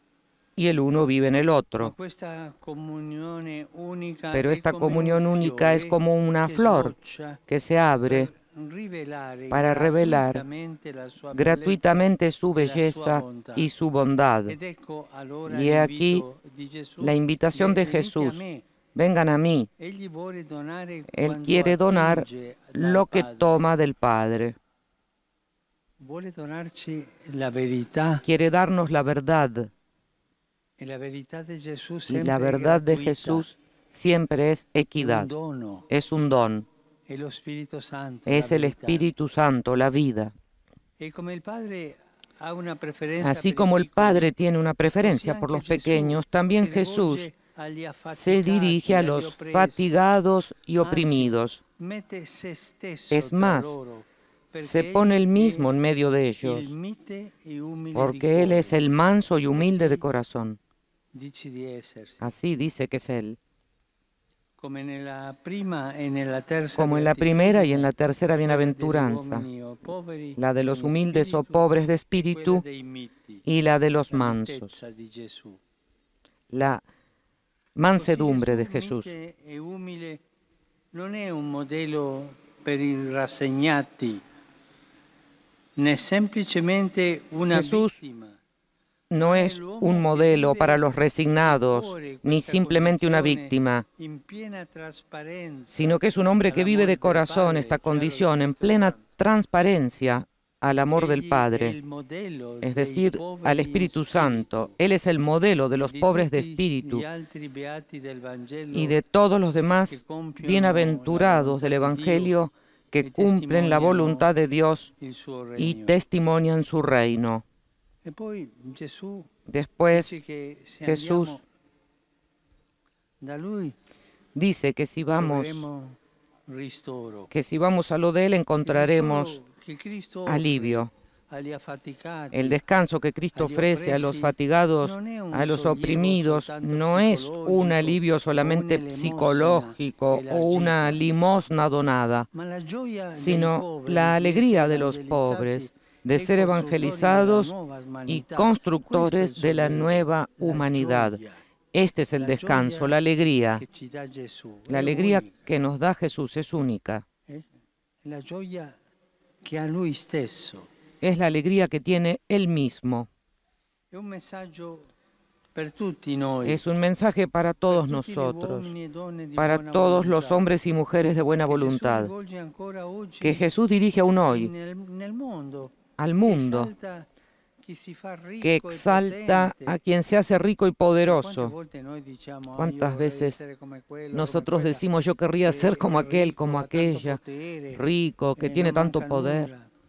y el uno vive en el otro. unica Pero esta comunión única es como una flor que se abre para revelar gratuitamente su e belleza y su bondad. Y he aquí la invitación de "Venite a Jesús. me". Vengan a mí. Él quiere donar lo que toma del Padre. Quiere darnos la verdad. e Y la verdad de Jesús siempre es equidad. Es un don. Es el. Espíritu Santo, la vida. Así como el Padre tiene una preferencia por los pequeños, también Jesús se dirige a los fatigados y Anzi, oprimidos. stesso Es más, Se pone el mismo en medio de ellos, porque Él es el manso y humilde de corazón. Así dice que es Él. Como en la primera y en la tercera bienaventuranza, la de los humildes o pobres de espíritu y la de los mansos, la mansedumbre de Jesús. e umile non è un modello per i rassegnati, né semplicemente una Jesús. No es un modelo para los resignados, ni simplemente una víctima, sino que es un hombre que vive de corazón esta condición en plena transparencia al amor del Padre, es decir, al Espíritu Santo. Él es el modelo de los pobres de espíritu y de todos los demás bienaventurados del Evangelio que cumplen la voluntad de Dios y testimonian su reino. Después Jesús dice que si vamos que si vamos a lo de Él encontraremos alivio. El descanso que Cristo ofrece a los fatigados, a los oprimidos, no es un alivio solamente psicológico o una limosna donada, sino la alegría de los pobres de ser evangelizados y constructores de la nueva humanidad. Este es el descanso, la alegría. La alegría que nos da Jesús es única. Es la alegría que tiene Él mismo. Es un mensaje para todos nosotros, para todos los hombres y mujeres de buena voluntad, que Jesús dirige aún hoy al mundo, que exalta a quien se hace rico y poderoso. ¿Cuántas veces nosotros decimos yo querría ser como aquel, como aquella, rico, que tiene tanto poder,